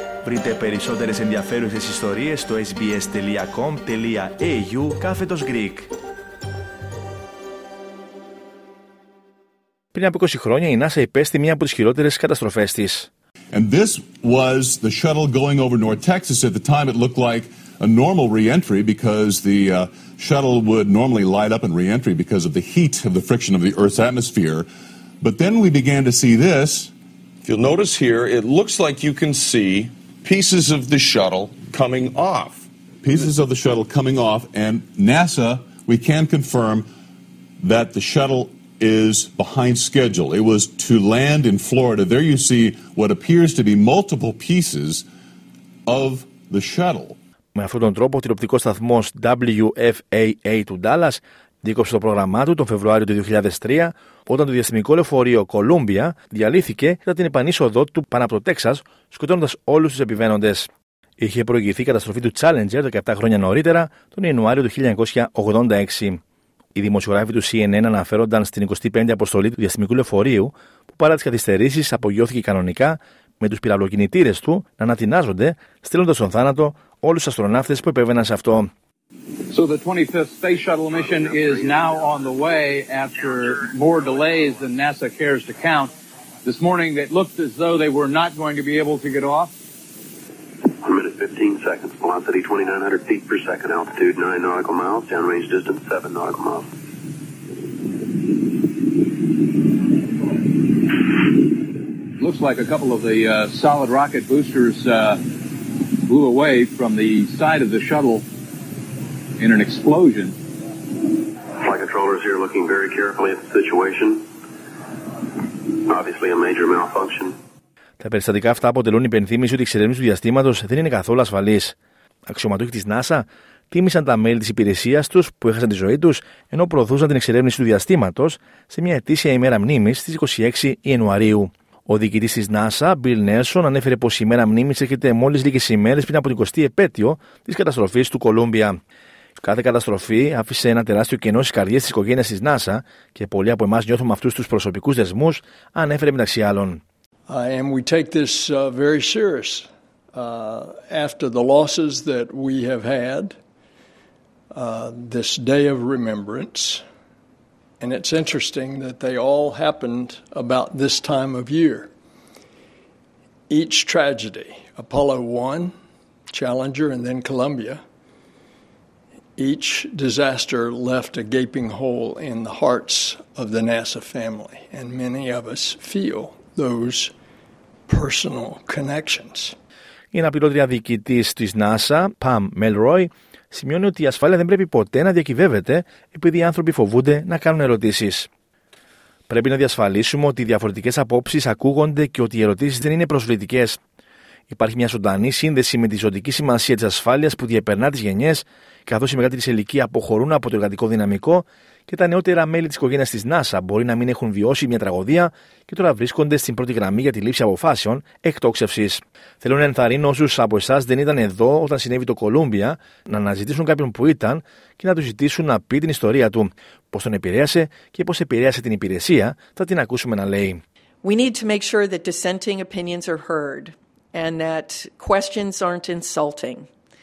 Βρείτε περισσότερες ενδιαφέρουσες ιστορίες στο sbs.com.au κάθετος Greek. Πριν από 20 χρόνια η NASA υπέστη μία από τις χειρότερες καταστροφές της. And this was the shuttle going over North Texas. At the time, it looked like a normal reentry because the uh, shuttle would normally light up in reentry because of the heat of the friction of the Earth's atmosphere. But then we began to see this. You'll notice here, it looks like you can see pieces of the shuttle coming off. Pieces of the shuttle coming off, and NASA, we can confirm that the shuttle is behind schedule. It was to land in Florida. There you see what appears to be multiple pieces of the shuttle. Με αυτόν τον τρόπο, ο τηλεοπτικός σταθμός WFAA του Dallas δίκοψε το πρόγραμμά του τον Φεβρουάριο του 2003, όταν το διαστημικό λεωφορείο Columbia διαλύθηκε κατά την επανείσοδό του πάνω από το Τέξας, σκοτώνοντας όλους τους επιβαίνοντες. Είχε προηγηθεί η καταστροφή του Challenger 17 χρόνια νωρίτερα, τον Ιανουάριο του 1986. Οι δημοσιογράφοι του CNN αναφέρονταν στην 25η αποστολή του διαστημικού λεωφορείου, που παρά τις καθυστερήσεις απογειώθηκε κανονικά με τους πυραυλοκινητήρες του να ανατινάζονται, στέλνοντας στον θάνατο όλους τους αστροναύτες που επέβαιναν σε αυτό. So the 25th Space Shuttle mission is now on the way after more delays than NASA cares to count. This morning it looked as though they were not going to be able to get off. 1 minute 15 seconds. Velocity 2,900 feet per second. Altitude 9 nautical miles. Downrange distance 7 nautical miles. Looks like a couple of the uh, solid rocket boosters uh, blew away from the side of the shuttle in an explosion. Flight controllers here looking very carefully at the situation. Obviously a major malfunction. Τα περιστατικά αυτά αποτελούν υπενθύμηση ότι η εξερεύνηση του διαστήματος δεν είναι καθόλου ασφαλή. Αξιωματούχοι της NASA τίμησαν τα μέλη της υπηρεσίας τους που έχασαν τη ζωή τους ενώ προωθούσαν την εξερεύνηση του διαστήματος σε μια ετήσια ημέρα μνήμης στις 26 Ιανουαρίου. Ο διοικητής της NASA, Bill Nelson, ανέφερε πως η ημέρα μνήμης έρχεται μόλις λίγες ημέρες πριν από την 20η επέτειο της καταστροφής του Κολούμπια. Κάθε καταστροφή άφησε ένα τεράστιο κενό στι καρδιέ τη οικογένεια τη NASA και πολλοί από εμά νιώθουμε αυτού του προσωπικού δεσμού, ανέφερε μεταξύ άλλων. Uh, and we take this uh, very serious uh, after the losses that we have had, uh, this day of remembrance. And it's interesting that they all happened about this time of year. Each tragedy, Apollo 1, Challenger, and then Columbia, each disaster left a gaping hole in the hearts of the NASA family. And many of us feel those personal connections. Η αναπληρώτρια διοικητής της NASA, Pam Melroy, σημειώνει ότι η ασφάλεια δεν πρέπει ποτέ να διακυβεύεται επειδή οι άνθρωποι φοβούνται να κάνουν ερωτήσεις. Πρέπει να διασφαλίσουμε ότι οι διαφορετικές απόψεις ακούγονται και ότι οι ερωτήσεις δεν είναι προσβλητικές. Υπάρχει μια ζωντανή σύνδεση με τη ζωτική σημασία της ασφάλειας που διεπερνά τις γενιές, καθώς οι μεγαλύτεροι σε ηλικία αποχωρούν από το εργατικό δυναμικό και τα νεότερα μέλη της οικογένειας της NASA μπορεί να μην έχουν βιώσει μια τραγωδία και τώρα βρίσκονται στην πρώτη γραμμή για τη λήψη αποφάσεων εκτόξευσης. Θέλω να ενθαρρύνω όσους από εσάς δεν ήταν εδώ όταν συνέβη το Κολούμπια να αναζητήσουν κάποιον που ήταν και να τους ζητήσουν να πει την ιστορία του, πώς τον επηρέασε και πώς επηρέασε την υπηρεσία, θα την ακούσουμε να λέει. We need to make sure that dissenting opinions are heard and that questions aren't insulting.